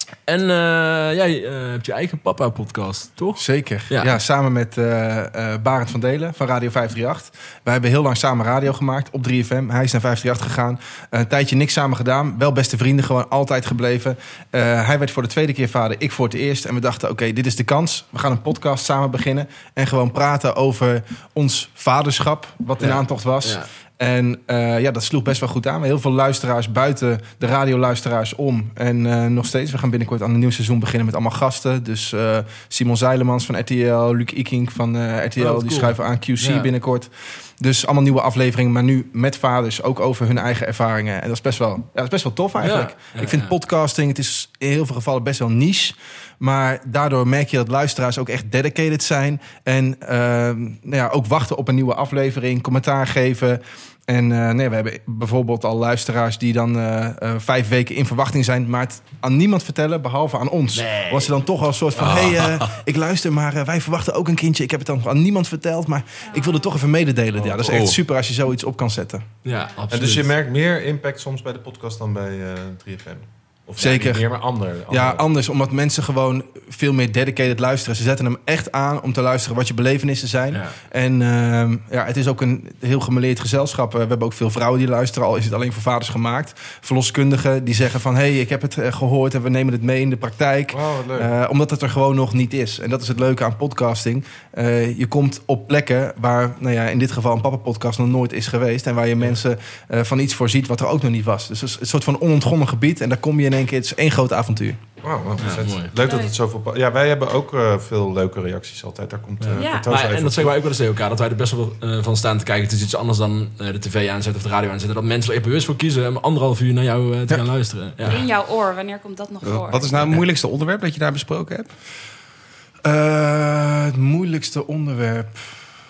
En eh, jij eh, hebt je eigen papa-podcast, toch? Zeker. Ja. Ja, samen met eh, eh, Barend van Delen van Radio 538. Wij hebben heel lang samen radio gemaakt op 3FM. Hij is naar 538 gegaan. Eh, een tijdje niks samen gedaan. Wel beste vrienden, gewoon altijd gebleven. Eh, hij werd voor de tweede keer vader, ik voor het eerst. En we dachten, oké, dit is de kans. We gaan een podcast samen beginnen. En gewoon praten over ons vaderschap, wat in Ja. aantocht was. Ja. En eh, ja, dat sloeg best wel goed aan. Heel veel luisteraars buiten de radioluisteraars om. En eh, nog steeds, we gaan binnenkort aan een nieuw seizoen beginnen met allemaal gasten. Dus eh, Simon Zeilemans van RTL, Luc Ikink van eh, RTL, Oh, wat cool. die schuiven aan QC Ja. binnenkort. Dus allemaal nieuwe afleveringen, maar nu met vaders, ook over hun eigen ervaringen. En dat is best wel, ja, dat is best wel tof eigenlijk. Ja. Ik vind Ja. podcasting, het is in heel veel gevallen best wel niche. Maar daardoor merk je dat luisteraars ook echt dedicated zijn. En ehm, nou ja, ook wachten op een nieuwe aflevering, commentaar geven. En eh, nee, we hebben bijvoorbeeld al luisteraars die dan eh, eh, vijf weken in verwachting zijn, maar het aan niemand vertellen behalve aan ons. Was ze dan toch al een soort van: hé, Ah. hey, eh, ik luister, maar eh, wij verwachten ook een kindje. Ik heb het dan aan niemand verteld, maar ik wilde het toch even mededelen. Ja, dat is echt cool. super als je zoiets op kan zetten. Ja, absoluut. En dus je merkt meer impact soms bij de podcast dan bij eh, 3FM. Of ja, Zeker. niet meer, maar ander. ander. Ja, anders, omdat mensen gewoon veel meer dedicated luisteren. Ze zetten hem echt aan om te luisteren wat je belevenissen zijn. Ja. En ehm, ja, het is ook een heel gemeleerd gezelschap. Eh, We hebben ook veel vrouwen die luisteren, al is het alleen voor vaders gemaakt. Verloskundigen die zeggen van, hé, hey, ik heb het eh, gehoord en we nemen het mee in de praktijk. Wauw, wat Oh, leuk. Eh, omdat het er gewoon nog niet is. En dat is het leuke aan podcasting. Eh, je komt op plekken waar, nou ja, in dit geval een papa-podcast nog nooit is geweest. En waar je mensen eh, van iets voorziet wat er ook nog niet was. Dus het is een soort van onontgonnen gebied. En daar kom je in één keer, het is één groot avontuur. Wauw, wat Ja, ontzettend. mooi. Leuk dat het zoveel... pa- Ja, wij hebben ook eh, veel leuke reacties altijd. Daar komt eh Ja. Cortez Maar- even en dat op zeggen wij ook wel eens tegen elkaar, dat wij er best wel eh, van staan te kijken. Het is iets anders dan eh, de tv aanzetten of de radio aanzetten. Dat mensen er echt bewust voor kiezen om anderhalf uur naar jou eh, te gaan luisteren. Ja. In jouw oor, wanneer komt dat nog voor? Wat is nou het moeilijkste onderwerp dat je daar besproken hebt? Eh, het moeilijkste onderwerp.